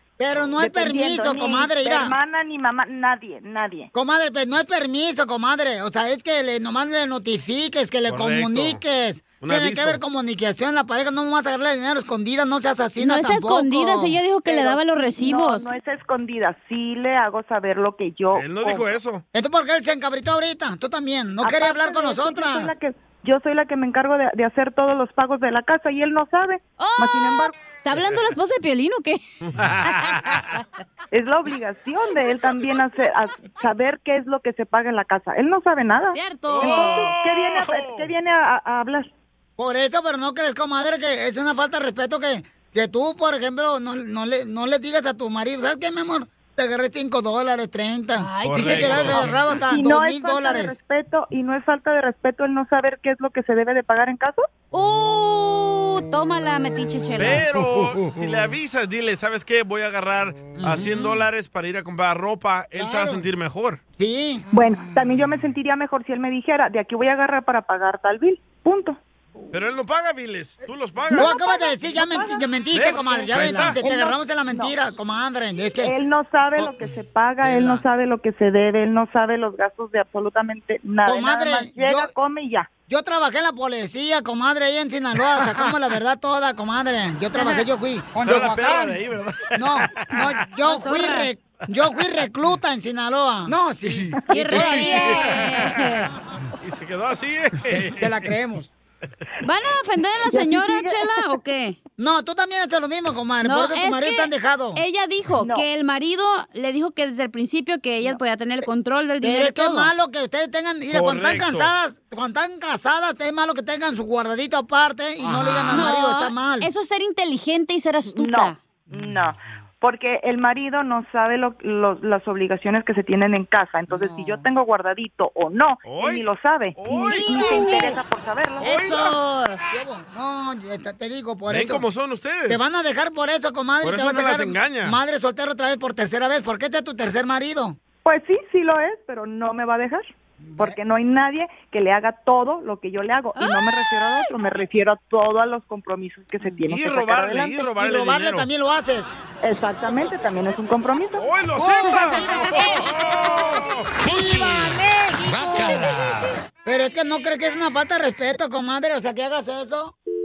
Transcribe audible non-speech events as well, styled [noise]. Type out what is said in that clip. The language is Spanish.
Pero no hay Dependiendo, permiso, ni comadre, mira. hermana, ni mamá, nadie, nadie. Comadre, pues no es permiso, comadre. O sea, es que le, nomás le notifiques, que le Correcto. comuniques. Un Tiene que aviso. haber comunicación la pareja. No vas a agarrarle dinero escondida, no seas asesina No es tampoco. escondidas, ella dijo que le daba los recibos. No, no es escondida. Sí le hago saber lo que yo. compro. Entonces, ¿por qué Oh. él se encabritó ahorita? Tú también. No quería Aparte hablar con de eso, Yo soy, nosotras. la que, yo soy la que me encargo de, de hacer todos los pagos de la casa y él no sabe. Mas, sin embargo, ¡Oh! ¿Está hablando la esposa de Piolín o qué? [laughs] es la obligación de él también hacer, a saber qué es lo que se paga en la casa. Él no sabe nada. Cierto. Entonces, ¿qué viene a Oh. Oh. hacer? ¿Qué viene a, a hablar? Por eso, pero no crees, comadre, que es una falta de respeto que, que tú, por ejemplo, no, no le, no le digas a tu marido, ¿sabes qué, mi amor? Te agarré 5 dólares, 30. Dice que le has pues, agarrado hasta Y 2 no es mil falta de dólares. respeto y no es falta de respeto el no saber qué es lo que se debe de pagar en casa. ¡Uh! Tómala, metiche chela. [laughs] Pero si le avisas, dile, ¿sabes qué? Voy a agarrar a 100 dólares para ir a comprar ropa. Él se va a sentir mejor. Sí. Bueno, también yo me sentiría mejor si él me dijera, de aquí voy a agarrar para pagar tal bill. Punto. Pero él no paga biles, tú los pagas. No, acabas de decir, ya, menti- ya mentiste, ¿Ves? comadre, ya Ahí está. mentiste, te Él no- agarramos en la mentira, comadre. Es que, Él no sabe lo que se paga, él no sabe lo que se debe, él no sabe los gastos de absolutamente nada. Comadre, Nada más llega, yo- come y ya. yo trabajé en la policía, comadre, ahí en Sinaloa, sacamos la verdad toda, comadre. Yo trabajé, yo fui. Pero la perra de ahí, ¿verdad? No, no, yo fui, re- yo fui recluta en Sinaloa. No, sí. Y re- [laughs] Y se quedó así, ¿eh? Te la creemos. ¿Van a ofender a la señora, Chela, o qué? No, tú también haces lo mismo, comadre. No, por eso tu es marido que te han dejado. Ella dijo No. que el marido le dijo que desde el principio que ella podía tener el control del dinero. Pero es y que es todo. malo que ustedes tengan, mira, cuando están Correcto. cansadas, cuando están casadas, es malo que tengan su guardadito aparte y no le digan al No, marido, está mal. Eso es ser inteligente y ser astuta. No, porque el marido no sabe lo- lo- las obligaciones que se tienen en casa. Entonces, si yo tengo guardadito o no, él ni lo sabe. Ni se interesa por saberlo. Eso. No, ya te- te digo por Ven eso. cómo son ustedes. Te van a dejar por eso, comadre. Por te eso van a se las dejar engaña. Madre soltera otra vez por tercera vez. ¿Por qué este es tu tercer marido? Pues sí, sí lo es, pero no me va a dejar. Porque no hay nadie que le haga todo lo que yo le hago. Y no me refiero a otro, me refiero a todos los compromisos que se tienen Y que sacar robarle, adelante. y robarle Y robarle dinero. también lo haces. Exactamente, también es un compromiso. ¡Hoy lo Pero es que no cree que es una falta de respeto, comadre. O sea, que hagas eso.